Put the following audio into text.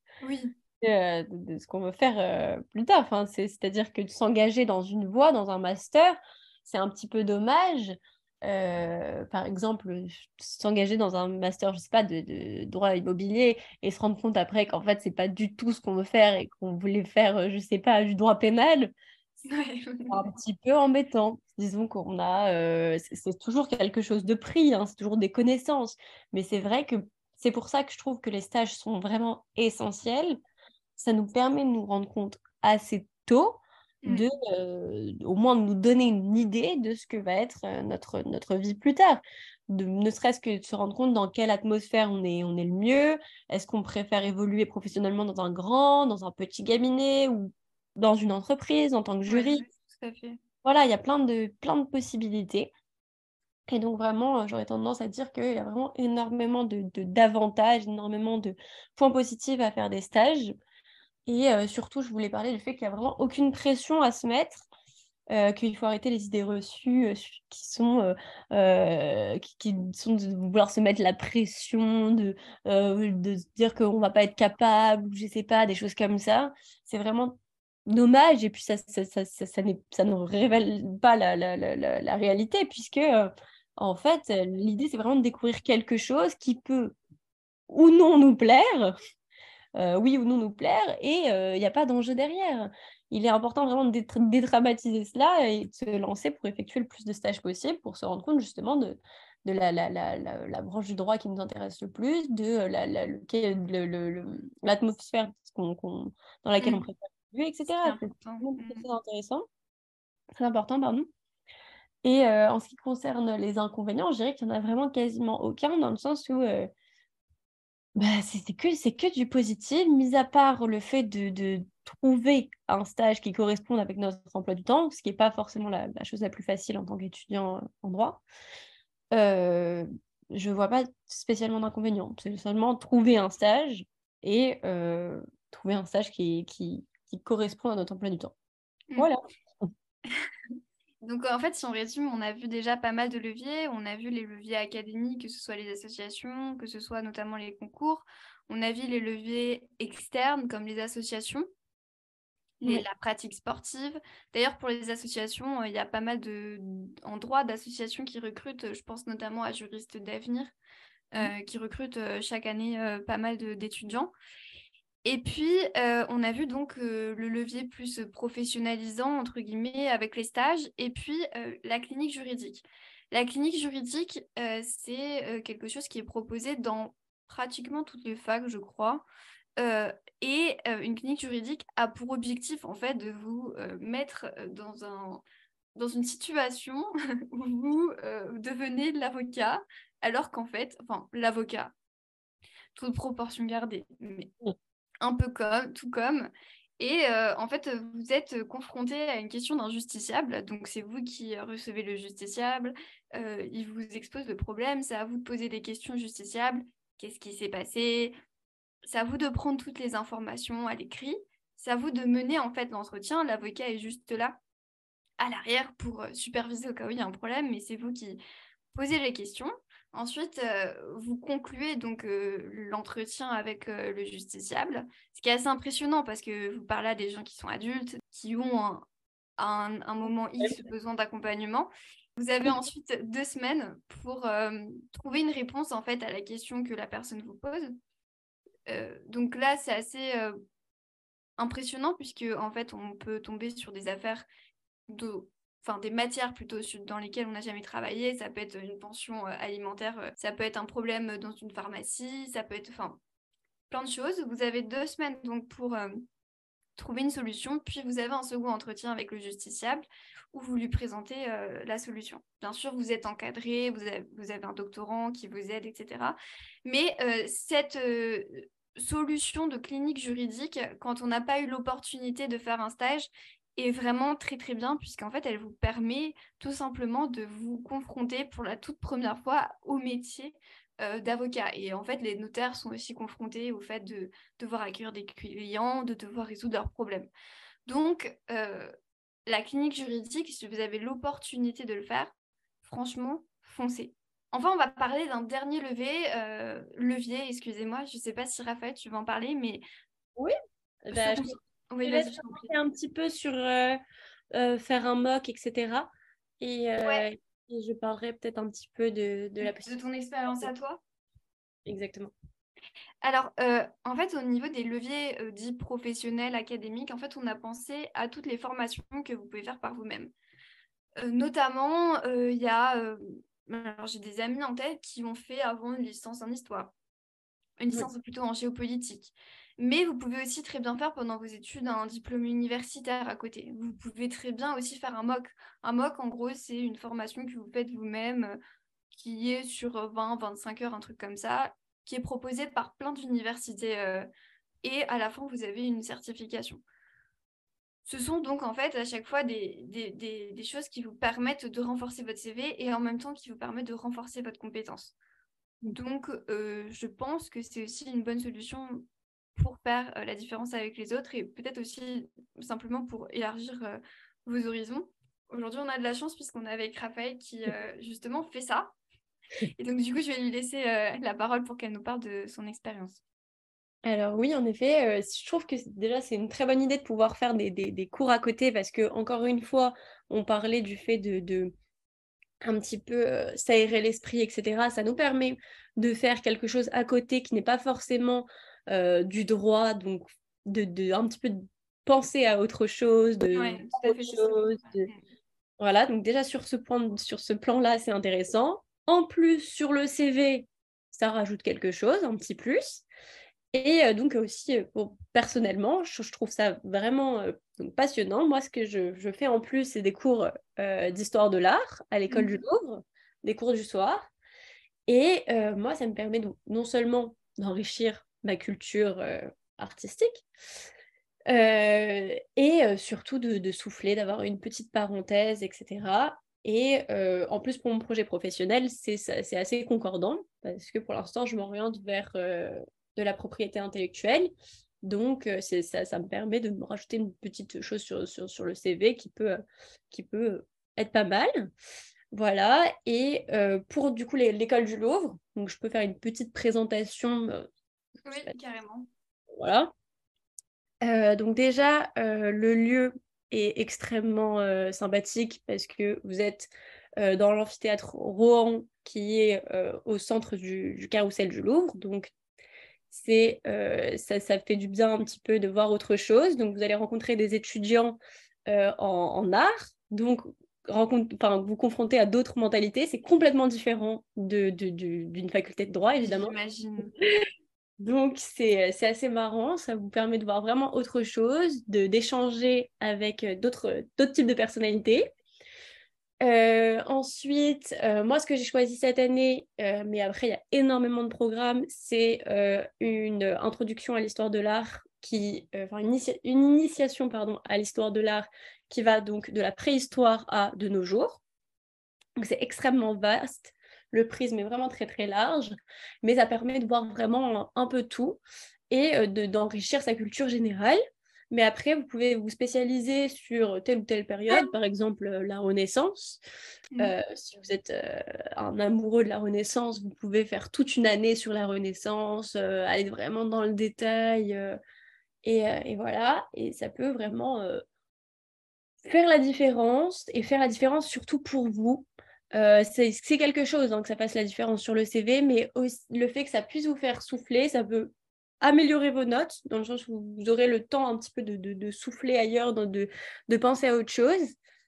oui. De, ce qu'on veut faire euh, plus tard. Enfin, C'est-à-dire que de s'engager dans une voie, dans un master, c'est un petit peu dommage. Euh, par exemple, s'engager dans un master, je sais pas, de, droit immobilier et se rendre compte après qu'en fait, c'est pas du tout ce qu'on veut faire et qu'on voulait faire, je sais pas, du droit pénal. C'est un petit peu embêtant. Disons qu'on a, c'est toujours quelque chose de pris, hein, c'est toujours des connaissances. Mais c'est vrai que c'est pour ça que je trouve que les stages sont vraiment essentiels. Ça nous permet de nous rendre compte assez tôt. De, euh, au moins de nous donner une idée de ce que va être euh, notre, notre vie plus tard. De, ne serait-ce que de se rendre compte dans quelle atmosphère on est, on est le mieux. Est-ce qu'on préfère évoluer professionnellement dans un grand, dans un petit cabinet ou dans une entreprise en tant que jury? Voilà, il y a plein de, plein de possibilités. Et donc vraiment, j'aurais tendance à dire qu'il y a vraiment énormément de, d'avantages, énormément de points positifs à faire des stages. Et surtout, je voulais parler du fait qu'il n'y a vraiment aucune pression à se mettre, qu'il faut arrêter les idées reçues qui sont, qui, sont de vouloir se mettre la pression, de, de dire qu'on ne va pas être capable, je ne sais pas, des choses comme ça. C'est vraiment dommage et puis ça, ça, ça, ça, ne révèle pas la, la, la, la réalité puisque en fait, euh, l'idée, c'est vraiment de découvrir quelque chose qui peut ou non nous plaire, euh, oui ou non nous plaire, et il euh, n'y a pas d'enjeu derrière. Il est important vraiment de dédramatiser cela et de se lancer pour effectuer le plus de stages possible pour se rendre compte justement de, de la, la, la, la, branche du droit qui nous intéresse le plus, de l'atmosphère le, dans laquelle on mmh. préfère vivre, etc. C'est très intéressant. Très important, pardon. Et en ce qui concerne les inconvénients, je dirais qu'il n'y en a vraiment quasiment aucun, dans le sens où bah, c'est que, que du positif, mis à part le fait de, de, trouver un stage qui corresponde avec notre emploi du temps, ce qui n'est pas forcément la, chose la plus facile en tant qu'étudiant en droit. je ne vois pas spécialement d'inconvénients. C'est seulement trouver un stage et trouver un stage qui, qui, qui correspond à notre emploi du temps. Mmh. Voilà. Donc en fait, si on résume, on a vu déjà pas mal de leviers. On a vu les leviers académiques, que ce soit les associations, que ce soit notamment les concours. On a vu les leviers externes comme les associations, la pratique sportive. D'ailleurs, pour les associations, euh, il y a pas mal de en droit d'associations qui recrutent. Je pense notamment à Juristes d'avenir, euh, qui recrutent euh, chaque année pas mal d'étudiants. Et puis, euh, on a vu donc euh, le levier plus professionnalisant, entre guillemets, avec les stages, et puis euh, la clinique juridique. La clinique juridique, c'est quelque chose qui est proposé dans pratiquement toutes les facs, je crois. et une clinique juridique a pour objectif, en fait, de vous mettre dans, un, dans une situation où vous devenez l'avocat, alors qu'en fait, enfin, l'avocat, toute proportion gardée, un peu comme, tout comme. Et euh, en fait, vous êtes confronté à une question d'un justiciable. Donc, c'est vous qui recevez le justiciable. Euh, il vous expose le problème. C'est à vous de poser des questions justiciables. Qu'est-ce qui s'est passé? C'est à vous de prendre toutes les informations à l'écrit. C'est à vous de mener en fait l'entretien. L'avocat est juste là à l'arrière pour euh, superviser au cas où il y a un problème, mais c'est vous qui posez les questions. Ensuite, euh, vous concluez donc euh, l'entretien avec euh, le justiciable, ce qui est assez impressionnant parce que vous parlez à des gens qui sont adultes, qui ont un, un, moment X besoin d'accompagnement. Vous avez ensuite deux semaines pour trouver une réponse en fait à la question que la personne vous pose. donc là, c'est assez impressionnant puisque en fait, on peut tomber sur des affaires de enfin des matières plutôt dans lesquelles on n'a jamais travaillé. Ça peut être une pension euh, alimentaire, euh, ça peut être un problème dans une pharmacie, ça peut être enfin plein de choses. Vous avez deux semaines donc pour euh, trouver une solution, puis vous avez un second entretien avec le justiciable où vous lui présentez la solution. Bien sûr, vous êtes encadré, vous avez, un doctorant qui vous aide, etc. Mais cette solution de clinique juridique, quand on n'a pas eu l'opportunité de faire un stage, est vraiment très très bien puisqu'en fait elle vous permet tout simplement de vous confronter pour la toute première fois au métier euh, d'avocat. Et en fait les notaires sont aussi confrontés au fait de devoir accueillir des clients, de devoir résoudre leurs problèmes. Donc euh, la clinique juridique, si vous avez l'opportunité de le faire, franchement, foncez. Enfin, on va parler d'un dernier levier, euh, levier, excusez-moi, je ne sais pas si Raphaël, tu veux en parler, mais... Oui, bah, oui, je vais un petit peu sur euh, euh, faire un mock, etc. Et, euh, et je parlerai peut-être un petit peu de, de la De ton expérience à toi Exactement. Alors, en fait, au niveau des leviers dits professionnels, académiques, en fait, on a pensé à toutes les formations que vous pouvez faire par vous-même. notamment, il y a... alors, j'ai des amis en tête qui ont fait avant une licence en histoire, une licence plutôt en géopolitique. Mais vous pouvez aussi très bien faire pendant vos études un diplôme universitaire à côté. Vous pouvez très bien aussi faire un MOOC. Un MOOC, en gros, c'est une formation que vous faites vous-même, euh, qui est sur 20-25 heures, un truc comme ça, qui est proposée par plein d'universités. Euh, et à la fin, vous avez une certification. Ce sont donc en fait à chaque fois des, des, choses qui vous permettent de renforcer votre CV et en même temps qui vous permettent de renforcer votre compétence. Donc, euh, je pense que c'est aussi une bonne solution pour faire euh, la différence avec les autres et peut-être aussi simplement pour élargir euh, vos horizons. Aujourd'hui, on a de la chance puisqu'on est avec Raphaël qui justement fait ça. Et donc, du coup, je vais lui laisser la parole pour qu'elle nous parle de son expérience. Alors oui, en effet, je trouve que déjà c'est une très bonne idée de pouvoir faire des, des, cours à côté parce que encore une fois, on parlait du fait de, de un petit peu s'aérer l'esprit, etc. Ça nous permet de faire quelque chose à côté qui n'est pas forcément euh, du droit, donc de, de, un petit peu penser à autre chose, de Voilà, donc déjà sur ce, point, sur ce plan-là, c'est intéressant. En plus, sur le CV, ça rajoute quelque chose, un petit plus. Et euh, donc aussi, personnellement, je, trouve ça vraiment passionnant. Moi, ce que je, fais en plus, c'est des cours d'histoire de l'art à l'école du mmh. Louvre, des cours du soir. Et moi, ça me permet non seulement d'enrichir ma culture artistique, et surtout de, souffler, d'avoir une petite parenthèse, etc. Et en plus, pour mon projet professionnel, c'est assez concordant, parce que pour l'instant, je m'oriente vers de la propriété intellectuelle. Donc, ça, ça me permet de me rajouter une petite chose sur, sur, le CV qui peut, qui peut être pas mal. Voilà, et pour du coup l'école du Louvre, donc je peux faire une petite présentation. oui, carrément. Voilà. donc déjà, le lieu est extrêmement sympathique parce que vous êtes dans l'amphithéâtre Rohan qui est au centre du, du, carrousel du Louvre. Donc c'est ça, ça, fait du bien un petit peu de voir autre chose. Donc vous allez rencontrer des étudiants en, en, art. Donc rencontre, enfin, vous confrontez à d'autres mentalités, c'est complètement différent d'une de, d'une faculté de droit, évidemment. J'imagine. Donc, c'est assez marrant, ça vous permet de voir vraiment autre chose, d'échanger avec d'autres types de personnalités. Euh, ensuite, euh, moi, ce que j'ai choisi cette année, euh, mais après, il y a énormément de programmes, c'est une introduction à l'histoire de l'art, qui, une, initiation pardon, à l'histoire de l'art qui va donc de la préhistoire à de nos jours. Donc c'est extrêmement vaste. Le prisme est vraiment très très large, mais ça permet de voir vraiment un peu tout et d'enrichir sa culture générale. Mais après, vous pouvez vous spécialiser sur telle ou telle période, par exemple euh, la Renaissance. Mmh. Euh, si vous êtes un amoureux de la Renaissance, vous pouvez faire toute une année sur la Renaissance, aller vraiment dans le détail. Et, et, voilà, et ça peut vraiment faire la différence et faire la différence surtout pour vous. Euh, c'est quelque chose hein, que ça fasse la différence sur le CV, mais aussi, le fait que ça puisse vous faire souffler, ça peut améliorer vos notes, dans le sens où vous aurez le temps un petit peu de, de, souffler ailleurs, de, de, penser à autre chose.